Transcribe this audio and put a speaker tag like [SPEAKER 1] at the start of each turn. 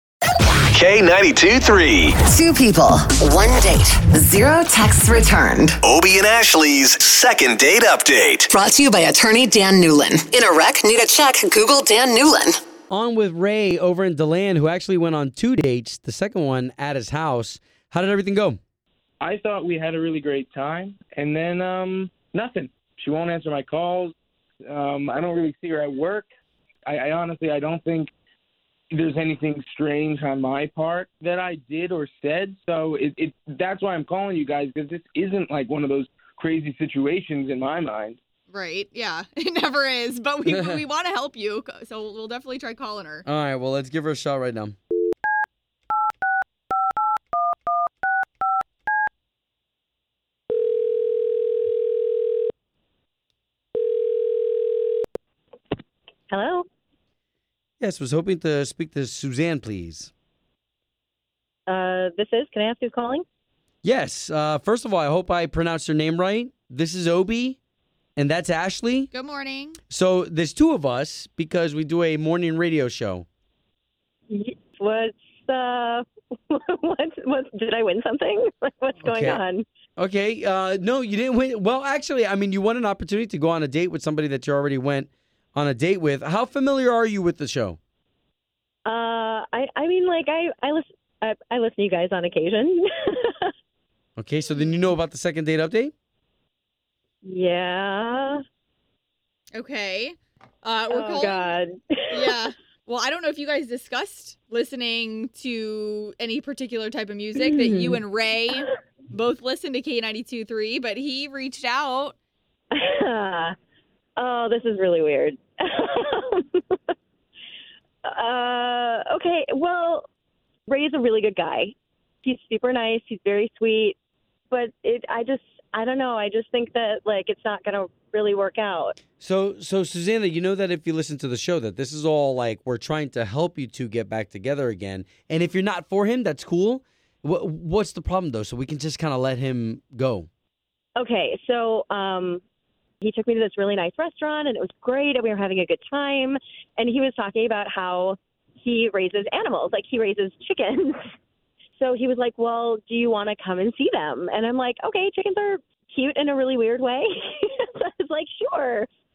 [SPEAKER 1] K92 3.
[SPEAKER 2] Two people, one date, zero texts returned.
[SPEAKER 1] Obie and Ashley's second date update.
[SPEAKER 2] Brought to you by attorney Dan Newlin. In a wreck, need a check, Google Dan Newlin.
[SPEAKER 3] On with Ray over in Deland, who actually went on two dates, the second one at his house. How did everything go?
[SPEAKER 4] I thought we had a really great time, and then um, nothing. She won't answer my calls. Um, I don't really see her at work. I, I honestly, I don't think there's anything strange on my part that I did or said. So it, it that's why I'm calling you guys because this isn't like one of those crazy situations in my mind.
[SPEAKER 5] Right. Yeah. It never is, but we we want to help you, so we'll definitely try calling her.
[SPEAKER 3] All right, well, let's give her a shot right now.
[SPEAKER 6] Hello.
[SPEAKER 3] Yes, was hoping to speak to Suzanne, please.
[SPEAKER 6] Uh, this is. Can I ask who's calling?
[SPEAKER 3] Yes, uh, first of all, I hope I pronounced your name right. This is Obi, and that's Ashley.
[SPEAKER 5] Good morning.
[SPEAKER 3] So there's two of us because we do a morning radio show.
[SPEAKER 6] Y- What's uh? What's what's? Did I win something? Like, what's going
[SPEAKER 3] Okay.
[SPEAKER 6] on?
[SPEAKER 3] Okay. Uh, no, you didn't win. Well, actually, I mean, you won an opportunity to go on a date with somebody that you already went on a date with. How familiar are you with the show?
[SPEAKER 6] Uh, I I mean, like I I listen I, I listen to you guys on occasion.
[SPEAKER 3] Okay, so then you know about the second date update.
[SPEAKER 6] yeah.
[SPEAKER 5] Okay. Uh, we're
[SPEAKER 6] oh
[SPEAKER 5] calling.
[SPEAKER 6] God.
[SPEAKER 5] Yeah. Well, I don't know if you guys discussed listening to any particular type of music that you and Ray both listen to K92.3, but he reached out.
[SPEAKER 6] oh, this is really weird. uh, okay, well, Ray is a really good guy. He's super nice. He's very sweet, but it. I just, I don't know. I just think that like it's not gonna really work out.
[SPEAKER 3] So, so Susanna, you know that if you listen to the show, that this is all like we're trying to help you two get back together again. And if you're not for him, that's cool. What, what's the problem though? So we can just kind of let him go.
[SPEAKER 6] Okay, so um, he took me to this really nice restaurant, and it was great, and we were having a good time. And he was talking about how he raises animals, like he raises chickens. so he was like, "Well, do you want to come and see them?" And I'm like, "Okay, chickens are cute in a really weird way." so I was like, "Sure."